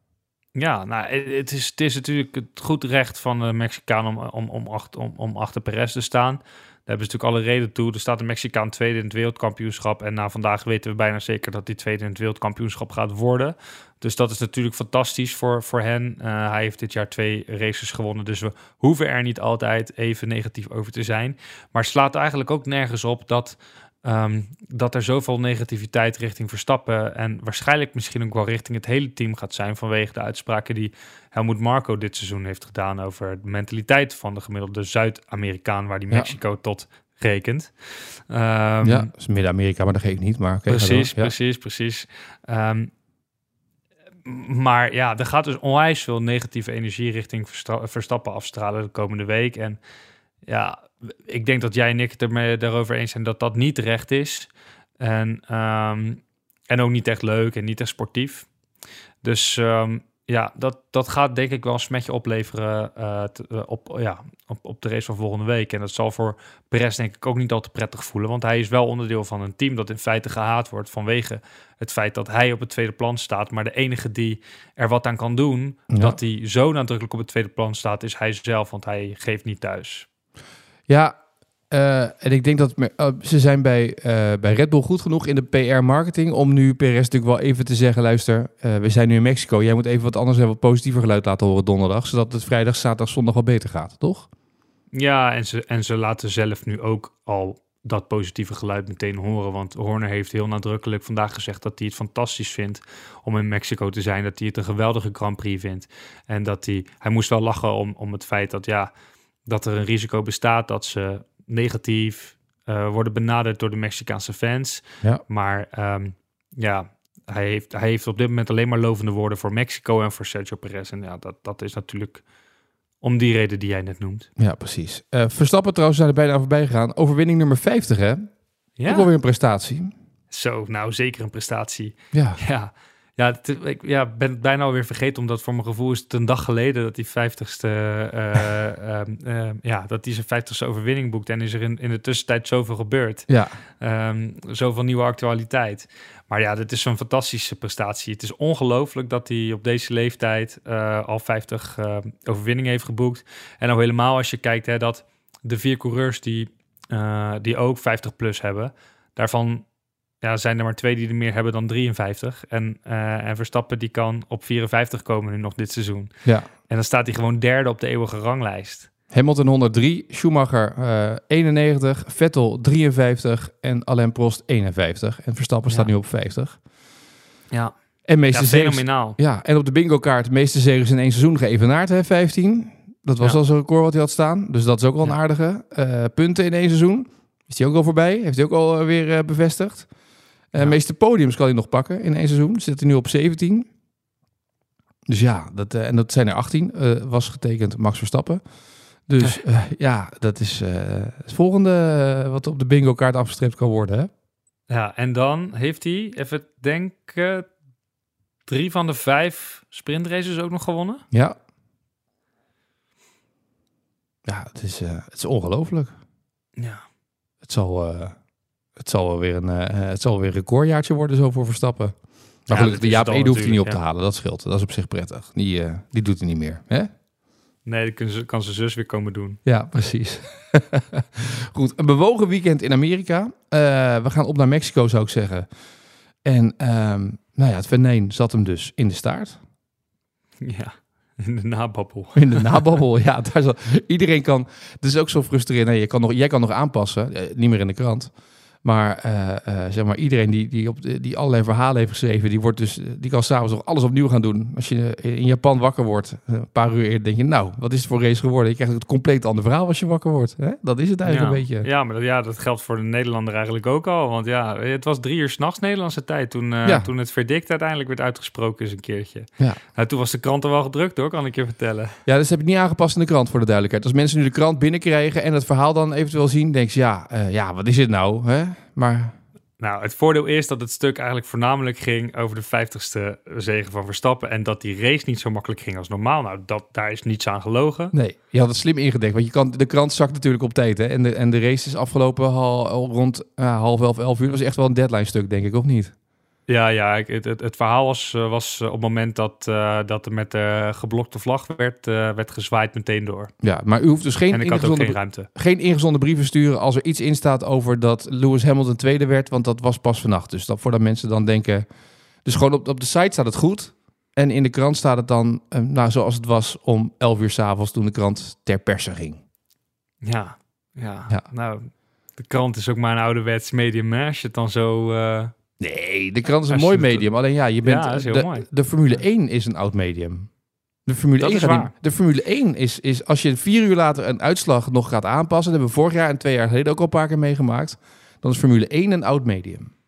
Ja, nou, het- het is, het is natuurlijk het goed recht van de Mexicaan om, om, om, achter, om, om achter Perez te staan. Hebben ze natuurlijk alle reden toe. Er staat een Mexicaan tweede in het wereldkampioenschap. En na vandaag weten we bijna zeker dat hij tweede in het wereldkampioenschap gaat worden. Dus dat is natuurlijk fantastisch voor, voor hen. Eh, hij heeft dit jaar twee races gewonnen. Dus we hoeven er niet altijd even negatief over te zijn. Maar slaat eigenlijk ook nergens op dat, ehm, dat er zoveel negativiteit richting Verstappen. En waarschijnlijk misschien ook wel richting het hele team gaat zijn. Vanwege de uitspraken die Helmut Marco dit seizoen heeft gedaan. Over de mentaliteit van de gemiddelde Zuid-Amerikaan. Waar die Ja. Mexico tot rekent. Ehm, ja, dat is Midden-Amerika, maar dat geef ik niet. Maar precies. Ja. precies, precies. Ehm, maar ja, er gaat dus onwijs veel negatieve energie richting Versta- Verstappen afstralen de komende week. En ja, ik denk dat jij en ik het ermee daarover eens zijn dat dat niet terecht is. En, ehm, en ook niet echt leuk en niet echt sportief. Dus ehm, ja, dat, dat gaat denk ik wel een smetje opleveren uh, te, uh, op, ja, op, op de race van volgende week. En dat zal voor Perez denk ik ook niet al te prettig voelen. Want hij is wel onderdeel van een team dat in feite gehaat wordt vanwege het feit dat hij op het tweede plan staat. Maar de enige die er wat aan kan doen, ja. dat hij zo nadrukkelijk op het tweede plan staat, is hij zelf. Want hij geeft niet thuis. Ja, uh, en ik denk dat uh, ze zijn bij, uh, bij Red Bull goed genoeg in de PR-marketing om nu Perez natuurlijk wel even te zeggen: luister, we zijn nu in Mexico. Jij moet even wat anders en wat positiever geluid laten horen donderdag, zodat het vrijdag, zaterdag, zondag wel beter gaat, toch? Ja, en ze, en ze laten zelf nu ook al dat positieve geluid meteen horen. Want Horner heeft heel nadrukkelijk vandaag gezegd dat hij het fantastisch vindt om in Mexico te zijn. Dat hij het een geweldige Grand Prix vindt. En dat hij, hij moest wel lachen om, om het feit dat ja, dat er een risico bestaat dat ze negatief uh, worden benaderd door de Mexicaanse fans. Ja. Maar um, ja, hij heeft, hij heeft op dit moment alleen maar lovende woorden voor Mexico en voor Sergio Perez. En ja, dat, dat is natuurlijk om die reden die jij net noemt. Ja, precies. Uh, Verstappen trouwens zijn er bijna voorbij gegaan. Overwinning nummer 50, hè? Ja. Ook wel weer een prestatie. Zo, nou zeker een prestatie. Ja. Ja, ja, het, ik ja, ben het bijna alweer vergeten, omdat voor mijn gevoel is het een dag geleden dat die 50ste, uh, uh, uh, ja, dat die zijn 50ste overwinning boekt. En is er in, in de tussentijd zoveel gebeurd. Ja. Um, zoveel nieuwe actualiteit. Maar ja, dit is zo'n fantastische prestatie. Het is ongelooflijk dat hij op deze leeftijd uh, al 50 uh, overwinningen heeft geboekt. En al helemaal als je kijkt hè, dat de vier coureurs die, die ook 50 plus hebben, daarvan ja, zijn er maar twee die er meer hebben dan 53. En, uh, en Verstappen die kan op 54 komen nu nog dit seizoen. Ja. En dan staat hij gewoon derde op de eeuwige ranglijst. Hamilton 103, Schumacher uh, 91, Vettel 53 en Alain Prost 51. En Verstappen ja. staat nu op 50. Ja. En meeste ja, fenomenaal. Ja, en op de bingo kaart meeste zegens in één seizoen geëvenaard, hè, 15. Dat was ja. al zo'n record wat hij had staan. Dus dat is ook wel een aardige. Uh, punten in één seizoen. Is hij ook al voorbij. Heeft hij ook al uh, weer bevestigd. De ja. meeste podiums kan hij nog pakken in één seizoen. Zit hij nu op 17. Dus ja, dat, uh, en dat zijn er 18. Uh, was getekend Max Verstappen. Dus uh, ja, dat is het volgende wat op de bingo kaart afgestreept kan worden. Hè? Ja, en dan heeft hij, even denken, drie van de vijf sprintraces ook nog gewonnen. Ja. Ja, het is, het is ongelooflijk. Ja. Het zal het zal wel weer een, uh, het zal weer een recordjaartje worden zo voor Verstappen. Maar ja, gelukkig, Jaap Ede hoeft hij niet op te halen. Dat scheelt. Dat is op zich prettig. Die, uh, die doet hij niet meer. Hè? Nee, dat kan, zijn zus weer komen doen. Ja, precies. Goed, een bewogen weekend in Amerika. Uh, we gaan op naar Mexico, zou ik zeggen. En um, nou ja, het venijn zat hem dus in de staart. Ja. In de nababbel. In de nababbel, ja. Daar zal, iedereen kan... Het is ook zo frustrerend. Nee, je kan nog, jij kan nog aanpassen. Eh, niet meer in de krant. Maar, uh, uh, zeg maar iedereen die, die, op die allerlei verhalen heeft geschreven, die, wordt dus, die kan s'avonds nog alles opnieuw gaan doen. Als je in Japan wakker wordt, een paar uur eerder, denk je, nou, wat is het voor race geworden? Je krijgt het compleet ander verhaal als je wakker wordt. Hè? Dat is het eigenlijk ja. een beetje. Ja, maar dat, ja, dat geldt voor de Nederlander eigenlijk ook al. Want ja, het was drie uur s'nachts Nederlandse tijd toen, uh, ja. toen het verdict uiteindelijk werd uitgesproken eens een keertje. Ja. Nou, toen was de krant er wel gedrukt hoor, kan ik je vertellen. Ja, dus heb ik niet aangepast in de krant voor de duidelijkheid. Als mensen nu de krant binnenkrijgen en het verhaal dan eventueel zien, denk je, ja, ja, wat is het nou? Hè? Maar nou, het voordeel is dat het stuk eigenlijk voornamelijk ging over de 50ste zegen van Verstappen. En dat die race niet zo makkelijk ging als normaal. Nou, dat, daar is niets aan gelogen. Nee, je had het slim ingedekt. Want je kan, de krant zakt natuurlijk op tijd. Hè? En, de, en de race is afgelopen hal, rond uh, half elf, elf uur. Dat was echt wel een deadline stuk, denk ik, of niet? Ja, ja het, het, het verhaal was, was op het moment dat, uh, dat er met de geblokte vlag werd, uh, werd gezwaaid meteen door. Ja, maar u hoeft dus geen, en ik had ook geen ruimte. geen ingezonde brieven sturen als er iets in staat over dat Lewis Hamilton tweede werd, want dat was pas vannacht. Dus dat voordat mensen dan denken... Dus gewoon op, op de site staat het goed. En in de krant staat het dan, nou, zoals het was om 11 uur s'avonds toen de krant ter perse ging. Ja, ja, ja. Nou, de krant is ook maar een ouderwets medium. Hè? Als je het dan zo... Nee, de krant is een Als mooi medium. Alleen ja, je bent. Ja, is heel de, mooi. de Formule 1 is een oud medium. De Formule, Dat 1 is gaat waar. niet- de Formule 1 is, is als je vier uur later een uitslag nog gaat aanpassen. Dat hebben we vorig jaar en twee jaar geleden ook al een paar keer meegemaakt. Dan is Formule 1 een oud medium.